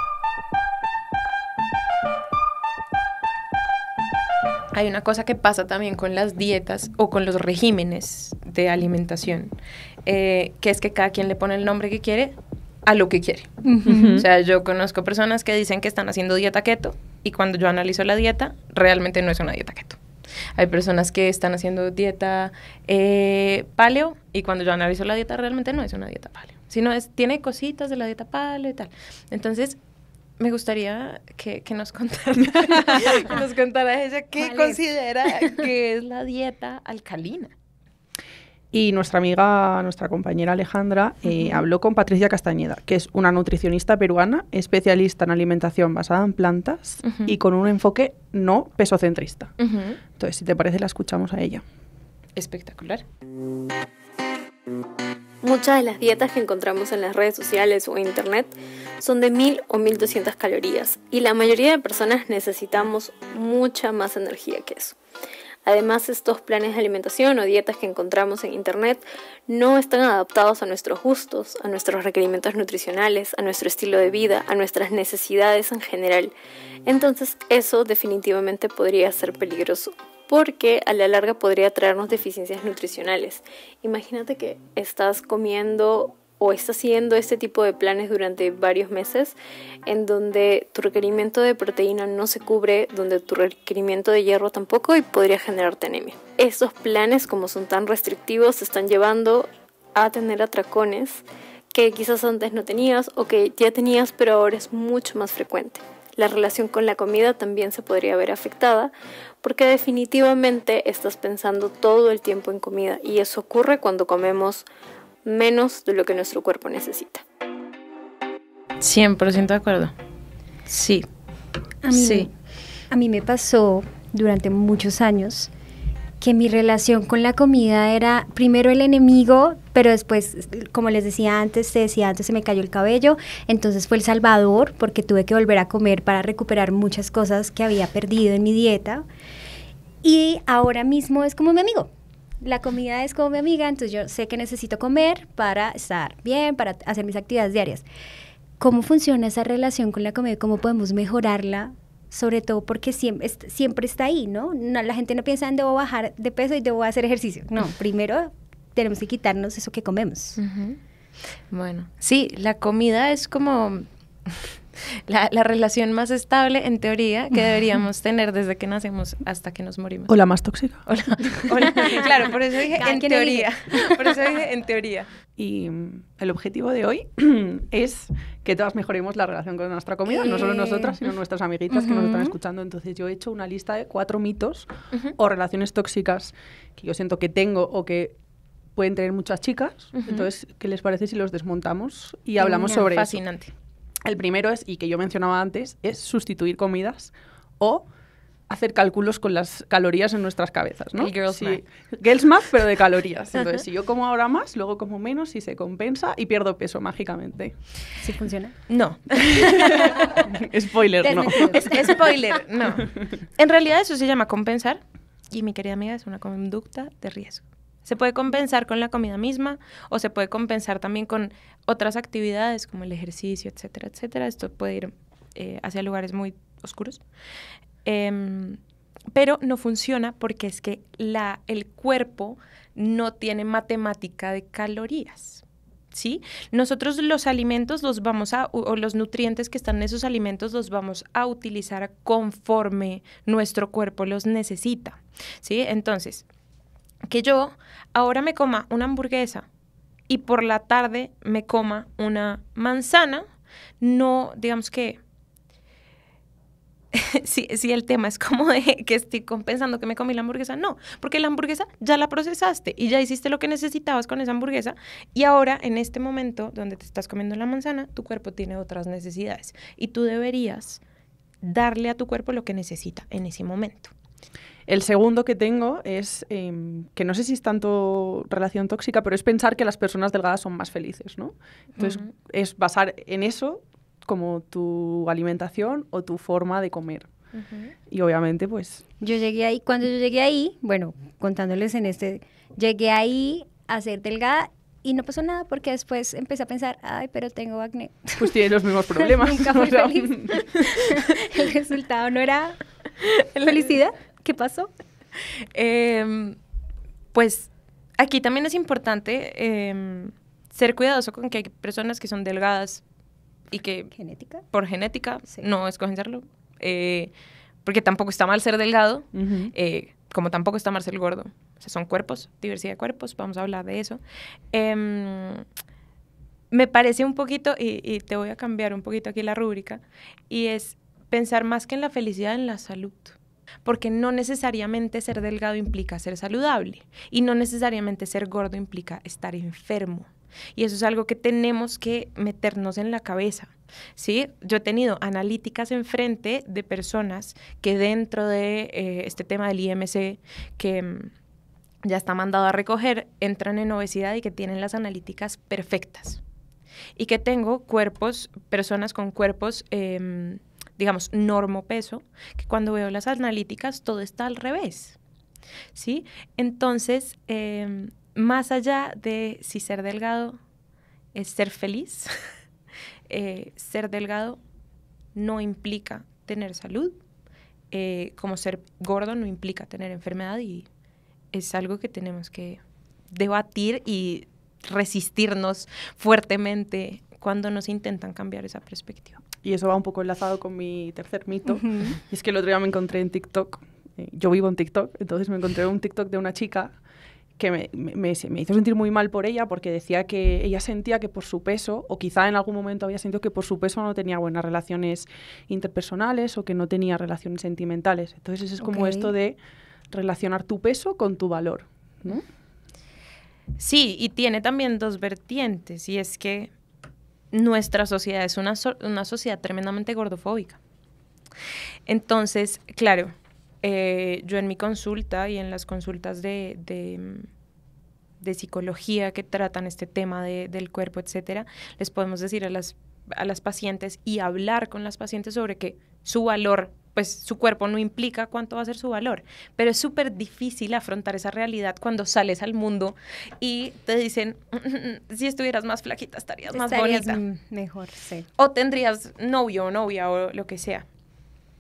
Hay una cosa que pasa también con las dietas o con los regímenes de alimentación, eh, que es que cada quien le pone el nombre que quiere a lo que quiere. O sea, yo conozco personas que dicen que están haciendo dieta keto y cuando yo analizo la dieta, realmente no es una dieta keto. Hay personas que están haciendo dieta eh, paleo y cuando yo analizo la dieta, realmente no es una dieta paleo, sino es, tiene cositas de la dieta paleo y tal. Entonces, me gustaría que, que nos contara, que nos contara ella qué considera que es la dieta alcalina. Y nuestra amiga, nuestra compañera Alejandra, eh, habló con Patricia Castañeda, que es una nutricionista peruana, especialista en alimentación basada en plantas y con un enfoque no pesocentrista. Ujú. Entonces, si te parece, la escuchamos a ella. Espectacular. Muchas de las dietas que encontramos en las redes sociales o internet son de 1000 o 1200 calorías y la mayoría de personas necesitamos mucha más energía que eso. Además, estos planes de alimentación o dietas que encontramos en internet no están adaptados a nuestros gustos, a nuestros requerimientos nutricionales, a nuestro estilo de vida, a nuestras necesidades en general. Entonces, eso definitivamente podría ser peligroso porque a la larga podría traernos deficiencias nutricionales. Imagínate que estás comiendo o estás siguiendo este tipo de planes durante varios meses en donde tu requerimiento de proteína no se cubre, donde tu requerimiento de hierro tampoco y podría generarte anemia. Estos planes, como son tan restrictivos, te están llevando a tener atracones que quizás antes no tenías o que ya tenías pero ahora es mucho más frecuente. La relación con la comida también se podría ver afectada porque definitivamente estás pensando todo el tiempo en comida y eso ocurre cuando comemos menos de lo que nuestro cuerpo necesita. 100% de acuerdo. Sí. A mí, Sí. a mí me pasó durante muchos años que mi relación con la comida era primero el enemigo, pero después, como les decía antes, te decía antes se me cayó el cabello, entonces fue el salvador porque tuve que volver a comer para recuperar muchas cosas que había perdido en mi dieta. Y ahora mismo es como mi amigo. La comida es como mi amiga, entonces yo sé que necesito comer para estar bien, para hacer mis actividades diarias. ¿Cómo funciona esa relación con la comida? ¿Cómo podemos mejorarla? Sobre todo porque siempre, siempre está ahí, ¿no? No, La gente no piensa en debo bajar de peso y debo hacer ejercicio. No, primero tenemos que quitarnos eso que comemos. Bueno, sí, la comida es como la, la relación más estable, en teoría, que deberíamos tener desde que nacemos hasta que nos morimos. O la más tóxica. Claro, por eso dije en teoría. Por eso dije en teoría. Y mm, el objetivo de hoy es que todas mejoremos la relación con nuestra comida, no solo nosotras, sino nuestras amiguitas que nos están escuchando. Entonces yo he hecho una lista de cuatro mitos o relaciones tóxicas que yo siento que tengo o que pueden tener muchas chicas. Entonces, ¿qué les parece si los desmontamos y hablamos sobre eso? Fascinante. El primero es, y que yo mencionaba antes, es sustituir comidas o hacer cálculos con las calorías en nuestras cabezas, ¿no? El girls Sí, math. Girls math, pero de calorías. Entonces, si yo como ahora más, luego como menos y se compensa y pierdo peso mágicamente. ¿Sí funciona? No. Spoiler, no. Es- spoiler, no. En realidad eso se llama compensar y mi querida amiga es una conducta de riesgo. Se puede compensar con la comida misma o se puede compensar también con otras actividades como el ejercicio, etcétera, etcétera. Esto puede ir eh, hacia lugares muy oscuros. Em, pero no funciona porque es que la, el cuerpo no tiene matemática de calorías. ¿Sí? Nosotros los alimentos los vamos a, o o los nutrientes que están en esos alimentos los vamos a utilizar conforme nuestro cuerpo los necesita. ¿Sí? Entonces, que yo ahora me coma una hamburguesa y por la tarde me coma una manzana, no, digamos que si, si el tema es como de que estoy compensando que me comí la hamburguesa, no, porque la hamburguesa ya la procesaste y ya hiciste lo que necesitabas con esa hamburguesa y ahora en este momento donde te estás comiendo la manzana, tu cuerpo tiene otras necesidades y tú deberías darle a tu cuerpo lo que necesita en ese momento. El segundo que tengo es em, que no sé si es tanto relación tóxica, pero es pensar que las personas delgadas son más felices, ¿no? Entonces, Ujú. es basar en eso como tu alimentación o tu forma de comer. Y obviamente, pues, Yo llegué ahí, cuando yo llegué ahí, bueno, contándoles en este, llegué ahí a ser delgada y no pasó nada porque después empecé a pensar, ay, pero tengo acné. pues tiene los mismos problemas. Nunca fui feliz. El resultado no era felicidad. ¿Qué pasó? Em, pues aquí también es importante em, ser cuidadoso con que hay personas que son delgadas y que Genética. por genética Sí. no escogen serlo. eh, porque tampoco está mal ser delgado, eh, como tampoco está mal ser gordo. O sea, son cuerpos, diversidad de cuerpos, vamos a hablar de eso. Em, me parece un poquito, y, y te voy a cambiar un poquito aquí la rúbrica, y es pensar más que en la felicidad, en la salud. Porque no necesariamente ser delgado implica ser saludable y no necesariamente ser gordo implica estar enfermo. Y eso es algo que tenemos que meternos en la cabeza. ¿sí? Yo he tenido analíticas enfrente de personas que dentro de eh, este tema del IMC, que mm, ya está mandado a recoger, entran en obesidad y que tienen las analíticas perfectas. Y que tengo cuerpos, personas con cuerpos, em, digamos, normopeso, que cuando veo las analíticas todo está al revés. ¿Sí? Entonces, em, más allá de si ser delgado es ser feliz, eh, ser delgado no implica tener salud, eh, como ser gordo no implica tener enfermedad y es algo que tenemos que debatir y resistirnos fuertemente cuando nos intentan cambiar esa perspectiva. Y eso va un poco enlazado con mi tercer mito. Y es que el otro día me encontré en TikTok, eh, yo vivo en TikTok, entonces me encontré un TikTok de una chica que me, me- me- se- me hizo sentir muy mal por ella porque decía que ella sentía que por su peso, o quizá en algún momento había sentido que por su peso no tenía buenas relaciones interpersonales o que no tenía relaciones sentimentales. Entonces es como esto de relacionar tu peso con tu valor. ¿no? Sí, y tiene también dos vertientes, y es que nuestra sociedad es una, una sociedad tremendamente gordofóbica. Entonces, claro, eh, yo en mi consulta y en las consultas de, de, de psicología que tratan este tema de- del cuerpo, etcétera, les podemos decir a las, a las pacientes y hablar con las pacientes sobre que su valor, pues su cuerpo no implica cuánto va a ser su valor, pero es súper difícil afrontar esa realidad cuando sales al mundo y te dicen, si estuvieras más flaquita estarías más Estarías, bonita mm, mejor, sí. o tendrías novio o novia o lo que sea.